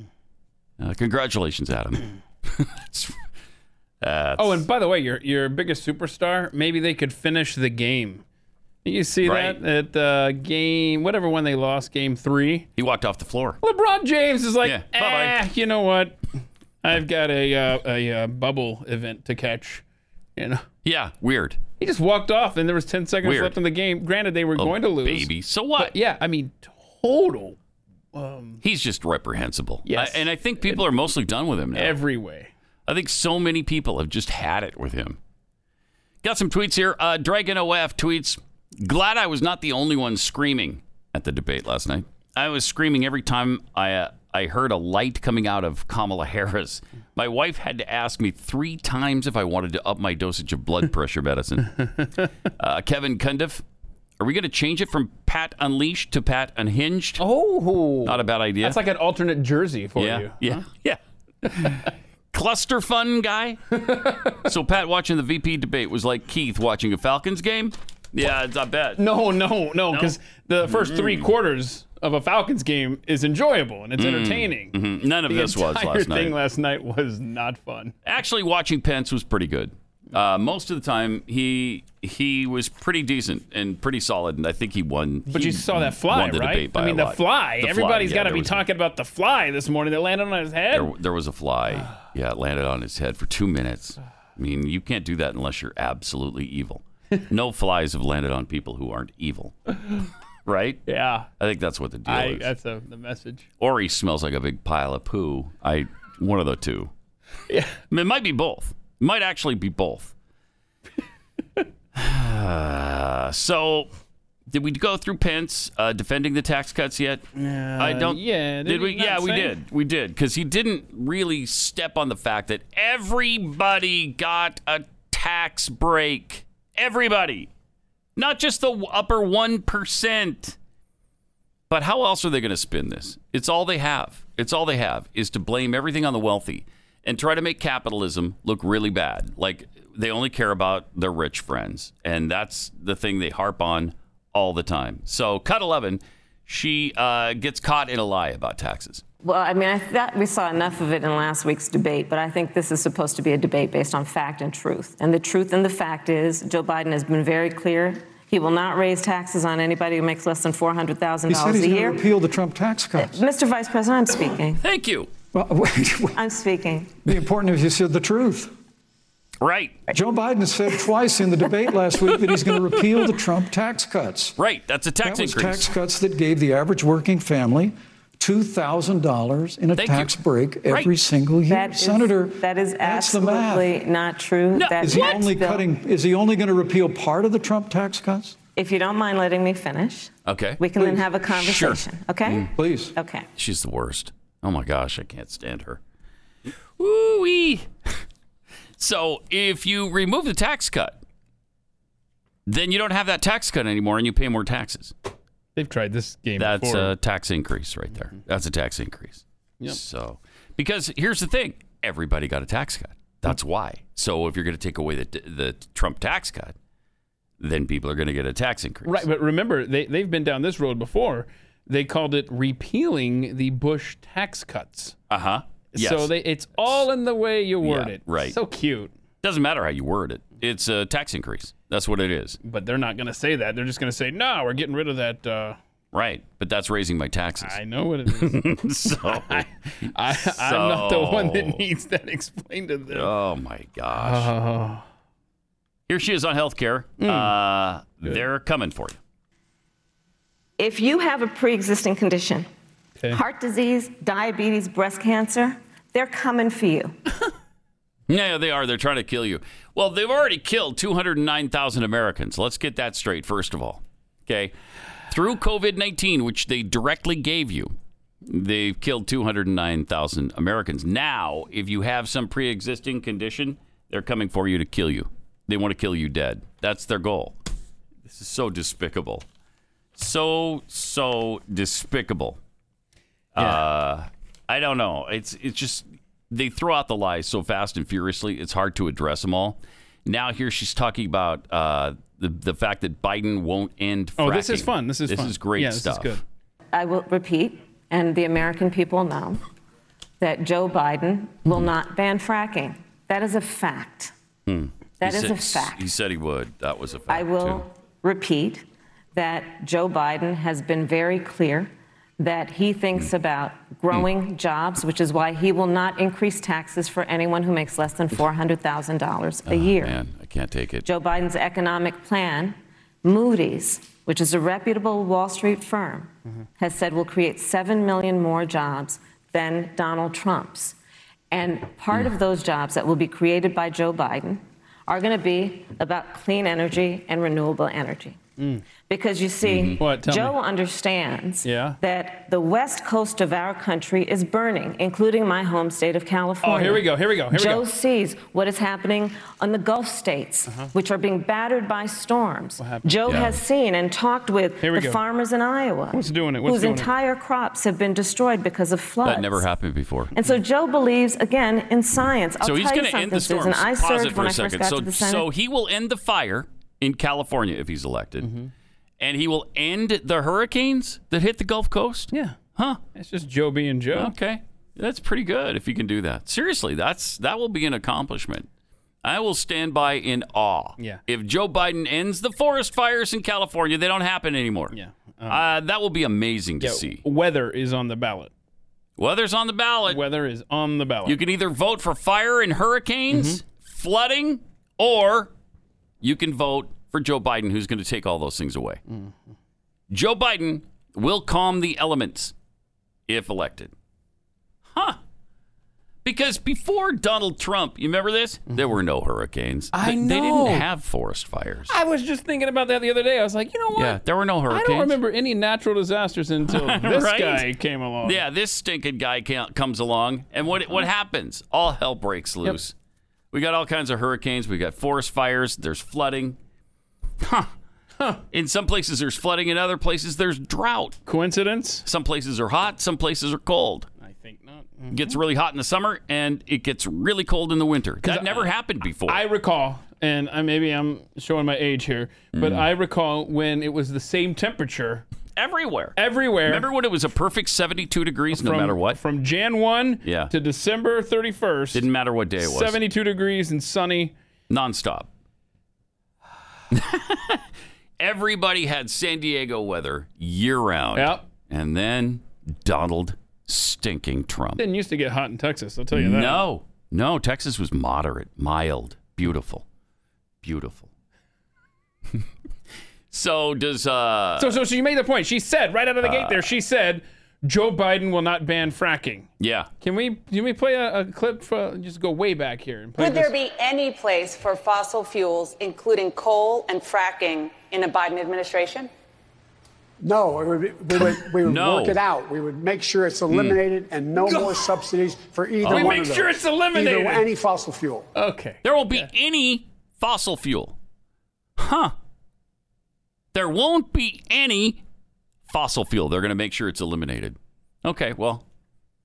Uh, congratulations, Adam. That's- Oh, and by the way, your your biggest superstar, maybe they could finish the game. You see Right. that at uh, game, whatever one they lost, game three. He walked off the floor. LeBron James is like, Yeah, "Ah, you know what? I've got a uh, a uh, bubble event to catch. You know, yeah, weird. he just walked off, and there was ten seconds Weird. left in the game. Granted, they were Oh, going to lose. baby. So what? But yeah, I mean, total um, He's just reprehensible. Yes. I- and I think people are mostly done with him now. every way. I think so many people have just had it with him. Got some tweets here. Uh, Dragon OF tweets Glad I was not the only one screaming at the debate last night. I was screaming every time I, uh, I heard a light coming out of Kamala Harris. My wife had to ask me three times if I wanted to up my dosage of blood pressure medicine. uh, Kevin Cundiff, are we going to change it from Pat Unleashed to Pat Unhinged? Oh, not a bad idea. That's like an alternate jersey for yeah, you. Yeah, yeah. Cluster fun guy. so Pat watching the VP debate was like Keith watching a Falcons game. Yeah, it's- I bet. No, no, no, because the first three Mm. quarters of a Falcons game is enjoyable and it's Mm. entertaining. Mhm. None of the this was entire last night. thing last night was not fun. Actually, watching Pence was pretty good. Uh, most of the time, he he was pretty decent and pretty solid, and I think he won. But he you saw that fly, won the right? debate by I mean, a the lot. fly. The Everybody's yeah, got to there be was- talking about the fly this morning that landed on his head. There, there was a fly. Yeah, it landed on his head for two minutes. I mean, you can't do that unless you're absolutely evil. No flies have landed on people who aren't evil, right? Yeah. I think that's what the deal I, is. that's a, the message. or he smells like a big pile of poo. I one of the two. Yeah, it might be both. It might actually be both. so, did we go through Pence uh, defending the tax cuts yet? I don't. Uh, yeah, did Did he we? not Yeah, we say? did. We did because he didn't really step on the fact that everybody got a tax break. Everybody, not just the upper one percent. But how else are they going to spin this? It's all they have. It's all they have is to blame everything on the wealthy and try to make capitalism look really bad. Like they only care about their rich friends, and that's the thing they harp on all the time. So, cut eleven, she uh, gets caught in a lie about taxes. Well, I mean, I thought we saw enough of it in last week's debate, but I think this is supposed to be a debate based on fact and truth. And the truth and the fact is, Joe Biden has been very clear. He will not raise taxes on anybody who makes less than He said $400,000 he's a going to year. repeal the Trump tax cuts. Mr. Vice President, I'm speaking. Thank you. Well, I'm speaking. the important is you said the truth. Right. Joe Biden said twice in the debate last week that he's going to repeal the Trump tax cuts. Right, that's a tax that was increase. tax cuts that gave the average working family $2,000 in a Thank you. tax break every Right. single year. That is- Senator, that is that's the math. absolutely not true. That is he tax only bill- cutting is he only going to repeal part of the Trump tax cuts? If you don't mind letting me finish, Okay. we can then Please. have a Sure. conversation, okay? Mm. Please. Okay. She's the worst. Oh my gosh, I can't stand her. Ooh wee. So if you remove the tax cut, then you don't have that tax cut anymore, and you pay more taxes. They've tried this game That's before. a tax increase right there. That's a tax increase. Mm-hmm. Yep. So because here's the thing, everybody got a tax cut. Mm. That's why. So if you're going to take away the the Trump tax cut, then people are going to get a tax increase. Right, but remember, they, they've been down this road before. They called it repealing the Bush tax cuts. Uh huh. Yes. So they, it's all in the way you word Yeah, it. right. So cute. Doesn't matter how you word it. It's a tax increase. That's what it is. But they're not going to say that. They're just going to say, no, we're getting rid of that. Uh, Right, but that's raising my taxes. I know what it is. so, I, I, I'm not the one that needs that explained to them. Oh my gosh! Here she is on healthcare. Uh, they're coming for you. If you have a pre existing condition, heart disease, diabetes, breast cancer, they're coming for you. Yeah, yeah, they are. They're trying to kill you. Well, they've already killed 209,000 Americans. Let's get that straight, first of all. Okay. Through COVID 19, which they directly gave you, they've killed 209,000 Americans. Now, if you have some pre existing condition, they're coming for you to kill you. They want to kill you dead. That's their goal. This is so despicable. So, so despicable. Uh, I don't know. It's it's just they throw out the lies so fast and furiously. It's hard to address them all. Now here she's talking about uh, the the fact that Biden won't end. Oh, this fracking. is fun. This is this fun. is great Yeah, this is stuff. good. I will repeat, and the American people know, that Joe Biden will not ban fracking. That is a fact. Hmm. That He is a said- fact. He said he would. That was a fact. I will too. repeat that Joe Biden has been very clear that he thinks Mm. about growing jobs, which is why he will not increase taxes for anyone who makes less than $400,000 a year. Oh, Man, I can't take it. Joe Biden's economic plan, Moody's, which is a reputable Wall Street firm, has said will create 7 million more jobs than Donald Trump's. And part of those jobs that will be created by Joe Biden are going to be about clean energy and renewable energy. Because you see, Mhm. Mm. What? Tell me. Joe understands Yeah. that the west coast of our country is burning, including my home state of California. we go, Oh, here we go, here we Joe go. sees what is happening on the Gulf states, which are being battered by storms. Joe Uh-huh. Yeah. has seen and talked with Here we the go. farmers in Iowa, What's doing it? What's whose doing it? entire crops have been destroyed because of floods. That never happened before. And so Joe believes again in science. I'll so he's tell going you to something, end the storm. Susan. I Pause served it for when a I first second. got So, to the Senate. so he will end the fire in California if he's elected, Mm-hmm. and he will end the hurricanes that hit the Gulf Coast. Yeah. Huh? It's just Joe being Joe. Okay. That's pretty good if you can do that. Seriously, that's that will be an accomplishment. I will stand by in awe. Yeah. If Joe Biden ends the forest fires in California, they don't happen anymore. Yeah. uh, that will be amazing to Yeah, see. Weather is on the ballot. Weather's on the ballot. Weather is on the ballot. You can either vote for fire and hurricanes, Mm-hmm. flooding, or you can vote for Joe Biden, who's going to take all those things away. Mm-hmm. Joe Biden will calm the elements if elected. Huh. Because before Donald Trump, you remember this? There were no hurricanes. Mm-hmm. I They- They know. didn't have forest fires. I was just thinking about that the other day. I was like, you know what? Yeah, there were no I hurricanes. don't remember any natural disasters until this Right? guy came along. Uh-huh. Yeah, this stinking guy ca- comes along, and what what happens? All hell breaks loose. We got all kinds of hurricanes. We got forest fires. There's flooding. Huh. Huh. In some places there's flooding. In other places there's drought. Coincidence? Some places are hot. Some places are cold. I think not. Gets really hot in the summer and it gets really cold in the winter. That never happened before. I recall, and I, maybe I'm showing my age here, but Mm. I recall when it was the same temperature everywhere. Everywhere. Remember when it was a perfect 72 degrees no From- matter what? From Jan 1 yeah. to December 31st. Didn't matter what day it was. 72 degrees and sunny. Nonstop. Everybody had San Diego weather year round. Yep. And then Donald stinking Trump. Didn't used to get hot in Texas, I'll tell you that. No, no. Texas was moderate, mild, beautiful, beautiful. so does uh. So, so she made the point. She said right out of the gate there, she said, Joe Biden will not ban fracking. yeah. Can we can we play a, a clip? For, just go way back here and play Would there this? be any place for fossil fuels, including coal and fracking, in a Biden administration? No, it would be, we would, we would No. work it out. We would make sure it's eliminated and no more subsidies for either Mm. We one make of those. sure it's Either eliminated. any fossil fuel. Okay. There won't be any fossil fuel. Huh. There won't be any fossil fuel. They're going to make sure it's eliminated. Okay, well,